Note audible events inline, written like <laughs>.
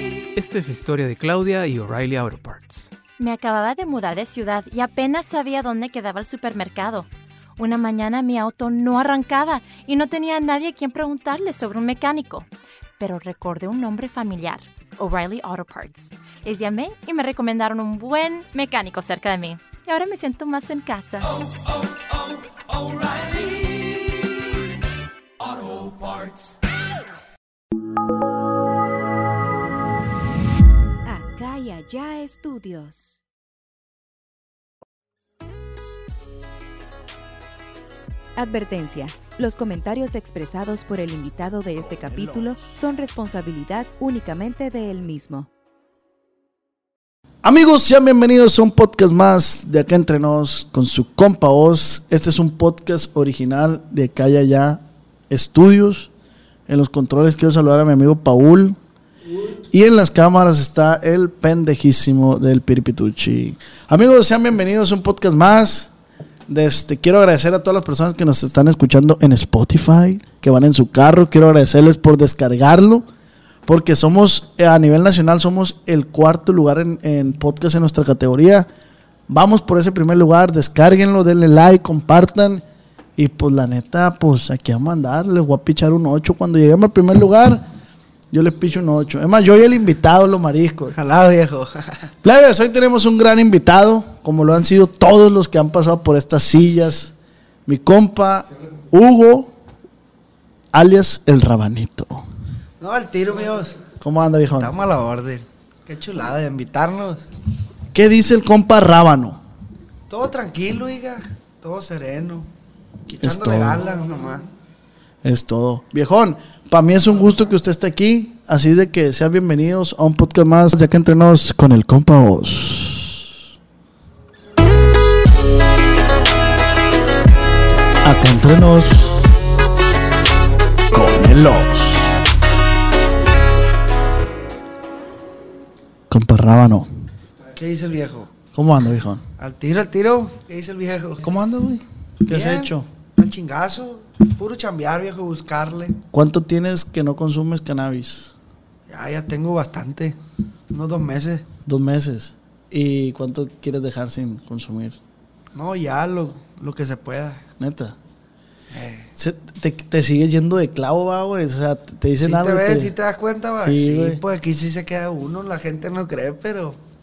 Esta es historia de Claudia y O'Reilly Auto Parts. Me acababa de mudar de ciudad y apenas sabía dónde quedaba el supermercado. Una mañana mi auto no arrancaba y no tenía a nadie a quien preguntarle sobre un mecánico. Pero recordé un nombre familiar, O'Reilly Auto Parts. Les llamé y me recomendaron un buen mecánico cerca de mí. Y ahora me siento más en casa. Acá y allá estudios. Advertencia. Los comentarios expresados por el invitado de este capítulo son responsabilidad únicamente de él mismo. Amigos, sean bienvenidos a un podcast más de Acá Entre Nos con su compa Oz. Este es un podcast original de Acá y Allá Estudios. En los controles quiero saludar a mi amigo Paul. Y en las cámaras está el pendejísimo del Piripituchi. Amigos, sean bienvenidos a un podcast más. Este, quiero agradecer a todas las personas que nos están escuchando en Spotify, que van en su carro. Quiero agradecerles por descargarlo, porque somos, eh, a nivel nacional, somos el cuarto lugar en, en podcast en nuestra categoría. Vamos por ese primer lugar, descárguenlo, denle like, compartan. Y pues la neta, pues aquí vamos a andar. Les voy a pichar un 8. Cuando lleguemos al primer lugar, yo les picho un 8. Es más, yo y el invitado, los mariscos. Ojalá, viejo. <laughs> Plebes, hoy tenemos un gran invitado, como lo han sido todos los que han pasado por estas sillas. Mi compa Hugo, alias El Rabanito. No, al tiro, míos. ¿Cómo anda, viejo? Estamos a la orden. Qué chulada de invitarnos. ¿Qué dice el compa Rábano? Todo tranquilo, oiga. Todo sereno. Quitándole galas nomás. Es todo. Viejón, para mí es un gusto que usted esté aquí. Así de que sean bienvenidos a un podcast más de acá entre nos con el compa Oz. Acá entre nos con el Oz. Compa Rábano. ¿Qué dice el viejo? ¿Cómo anda, viejón? Al tiro, al tiro. ¿Qué dice el viejo? ¿Cómo anda, güey? ¿Qué has hecho? Al chingazo. Puro chambear, viejo, buscarle. ¿Cuánto tienes que no consumes cannabis? Ya, ya tengo bastante. Unos dos meses. Dos meses. ¿Y cuánto quieres dejar sin consumir? No, ya lo, lo que se pueda. Neta. Eh. Se- te, te sigues yendo de clavo, va, güey. O sea, te, dicen ¿Sí algo. te ves? te- ¿Sí te das cuenta, va? Sí, pues aquí sí se queda uno. La gente no cree, pero...